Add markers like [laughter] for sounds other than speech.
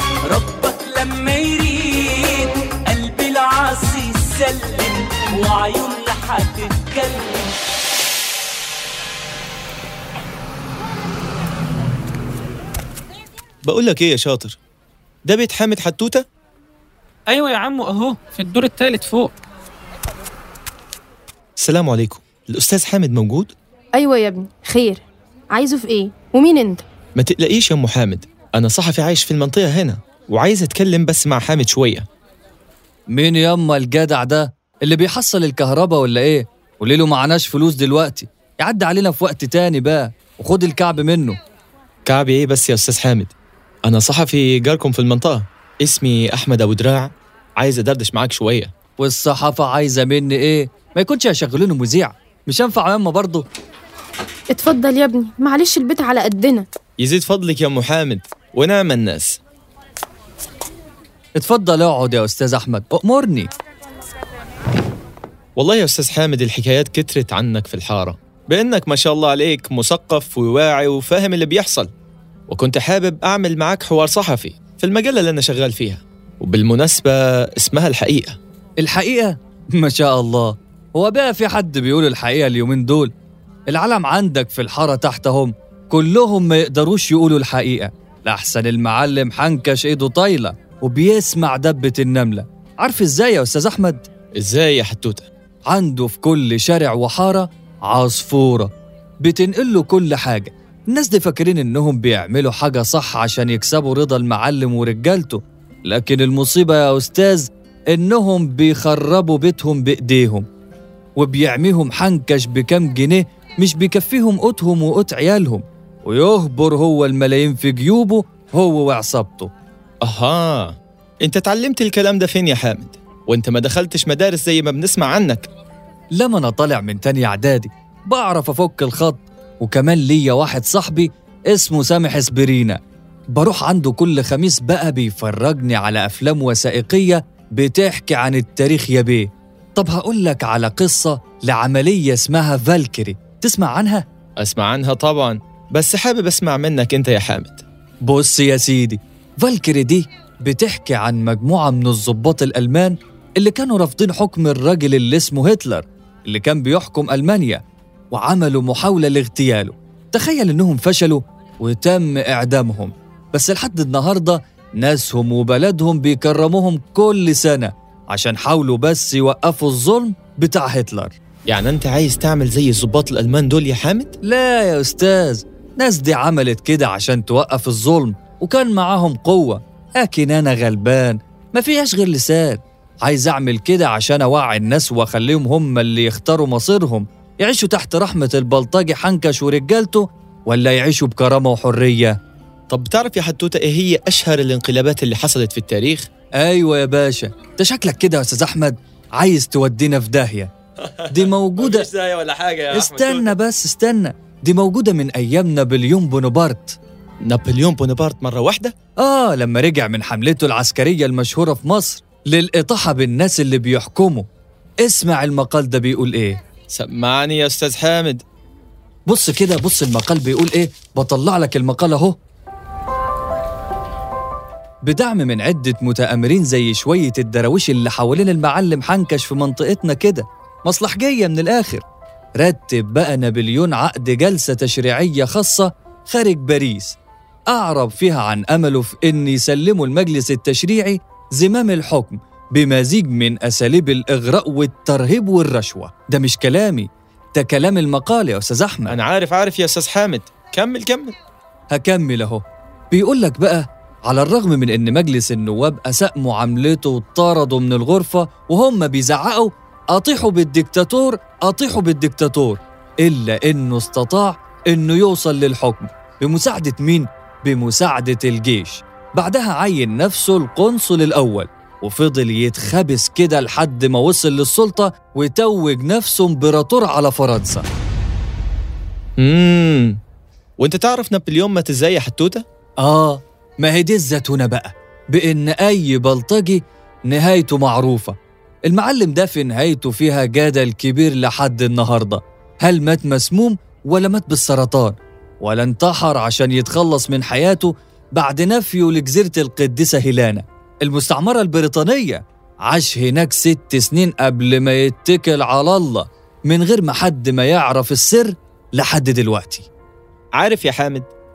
ربك لما يريد قلب العاصي يسلم وعيوننا هتتكلم. بقول لك إيه يا شاطر؟ ده بيت حامد حتوتة؟ أيوه يا عمو أهو في الدور الثالث فوق. السلام عليكم. الأستاذ حامد موجود؟ أيوة يا ابني خير. عايزه في إيه؟ ومين أنت؟ ما تقلقيش يا ام حامد. أنا صحفي عايش في المنطقة هنا وعايز أتكلم بس مع حامد شوية. مين ياما الجدع ده؟ اللي بيحصل الكهرباء ولا إيه؟ قولي له معناش فلوس دلوقتي. يعدي علينا في وقت تاني بقى وخد الكعب منه. كعبي إيه بس يا أستاذ حامد؟ أنا صحفي جاركم في المنطقة. اسمي أحمد أبو دراع. عايز أدردش معاك شوية. والصحافة عايزة مني إيه؟ ما يكونش هيشغلوني مذيع. مش هنفع ياما برضه؟ اتفضل يا ابني. معلش البيت على قدنا. يزيد فضلك يا ام حامد ونعم الناس. اتفضل اقعد يا أستاذ أحمد. أمرني. والله يا أستاذ حامد الحكايات كترت عنك في الحارة. بأنك ما شاء الله عليك مثقف وواعي وفاهم اللي بيحصل. وكنت حابب أعمل معاك حوار صحفي في المجلة اللي أنا شغال فيها. وبالمناسبة اسمها الحقيقة. الحقيقة؟ ما شاء الله. هو بقى في حد بيقول الحقيقة اليومين دول؟ العالم عندك في الحارة تحتهم. كلهم ما يقدروش يقولوا الحقيقة. لأحسن المعلم حنكش إيده طايلة وبيسمع دبة النملة. عارف إزاي يا أستاذ أحمد؟ إزاي يا حتوتة؟ عنده في كل شارع وحارة عصفورة. بتنقل له كل حاجة. الناس دي فاكرين إنهم بيعملوا حاجة صح عشان يكسبوا رضا المعلم ورجالته لكن المصيبة يا أستاذ إنهم بيخربوا بيتهم بإيديهم وبيعميهم حنكش بكام جنيه مش بيكفيهم قوتهم وقوت عيالهم ويهبر هو الملايين في جيوبه هو وعصابته. أها أنت اتعلمت الكلام ده فين يا حامد؟ وأنت ما دخلتش مدارس زي ما بنسمع عنك. لما أنا طالع من تاني إعدادي بعرف أفك الخط وكمان ليا واحد صاحبي اسمه سامح سبرينا. بروح عنده كل خميس بقى بيفرجني على أفلام وثائقية بتحكي عن التاريخ يا بيه. طب هقول لك على قصة لعملية اسمها فالكري. تسمع عنها؟ أسمع عنها طبعا بس حابب أسمع منك أنت يا حامد. بص يا سيدي فالكري دي بتحكي عن مجموعة من الضباط الألمان اللي كانوا رافضين حكم الراجل اللي اسمه هتلر اللي كان بيحكم ألمانيا. وعملوا محاولة لاغتياله. تخيل إنهم فشلوا وتم إعدامهم. بس لحد النهاردة ناسهم وبلدهم بيكرموهم كل سنة عشان حاولوا بس يوقفوا الظلم بتاع هتلر. يعني أنت عايز تعمل زي الضباط الألمان دول يا حامد؟ لا يا أستاذ ناس دي عملت كده عشان توقف الظلم وكان معاهم قوة لكن أنا غلبان ما فيهاش غير لسان. عايز أعمل كده عشان أوعي الناس وأخليهم هم اللي يختاروا مصيرهم. يعيشوا تحت رحمة البلطجي حنكش ورجالته ولا يعيشوا بكرامة وحرية. طب بتعرف يا حتوتة إيه هي أشهر الانقلابات اللي حصلت في التاريخ؟ أيوة يا باشا. ده شكلك كده يا أستاذ أحمد عايز تودينا في داهية. دي [laughs] موجودة زي ولا حاجة استنى بس استنى. دي موجودة من أيام نابليون بونابرت. نابليون بونابرت مرة واحدة؟ آه لما رجع من حملته العسكرية المشهورة في مصر للإطاحة بالناس اللي بيحكموا. اسمع المقال ده بيقول إيه. سمعني يا أستاذ حامد. بص كده بص المقال بيقول إيه؟ بطلع لك المقال أهو. بدعم من عدة متآمرين زي شوية الدراويش اللي حوالين المعلم حنكش في منطقتنا كده. مصلحجية من الآخر. رتب بقى نابليون عقد جلسة تشريعية خاصة خارج باريس. أعرب فيها عن أمله في إن يسلموا المجلس التشريعي زمام الحكم. بمزيج من أساليب الإغراء والترهيب والرشوة. ده مش كلامي ده كلام المقال يا أستاذ أحمد. أنا عارف عارف يا أستاذ حامد. كمل كمل. هكمل أهو. بيقول لك بقى على الرغم من إن مجلس النواب أساء معاملته وطردوا من الغرفة وهم بيزعقوا اطيحوا بالديكتاتور اطيحوا بالديكتاتور إلا إنه استطاع إنه يوصل للحكم. بمساعدة مين؟ بمساعدة الجيش. بعدها عين نفسه القنصل الأول. وفضل يتخبس كده لحد ما وصل للسلطة وتوج نفسه امبراطور على فرنسا. امم وانت تعرف نابليون مات إزاي يا حتوتة؟ آه ما هي دي الزتونة بقى بإن أي بلطجي نهايته معروفة. المعلم ده في نهايته فيها جدل كبير لحد النهاردة. هل مات مسموم ولا مات بالسرطان؟ ولا انتحر عشان يتخلص من حياته بعد نفيه لجزيرة القديسة هيلانا. المستعمرة البريطانية. عاش هناك ست سنين قبل ما يتكل على الله من غير ما حد ما يعرف السر لحد دلوقتي. عارف يا حامد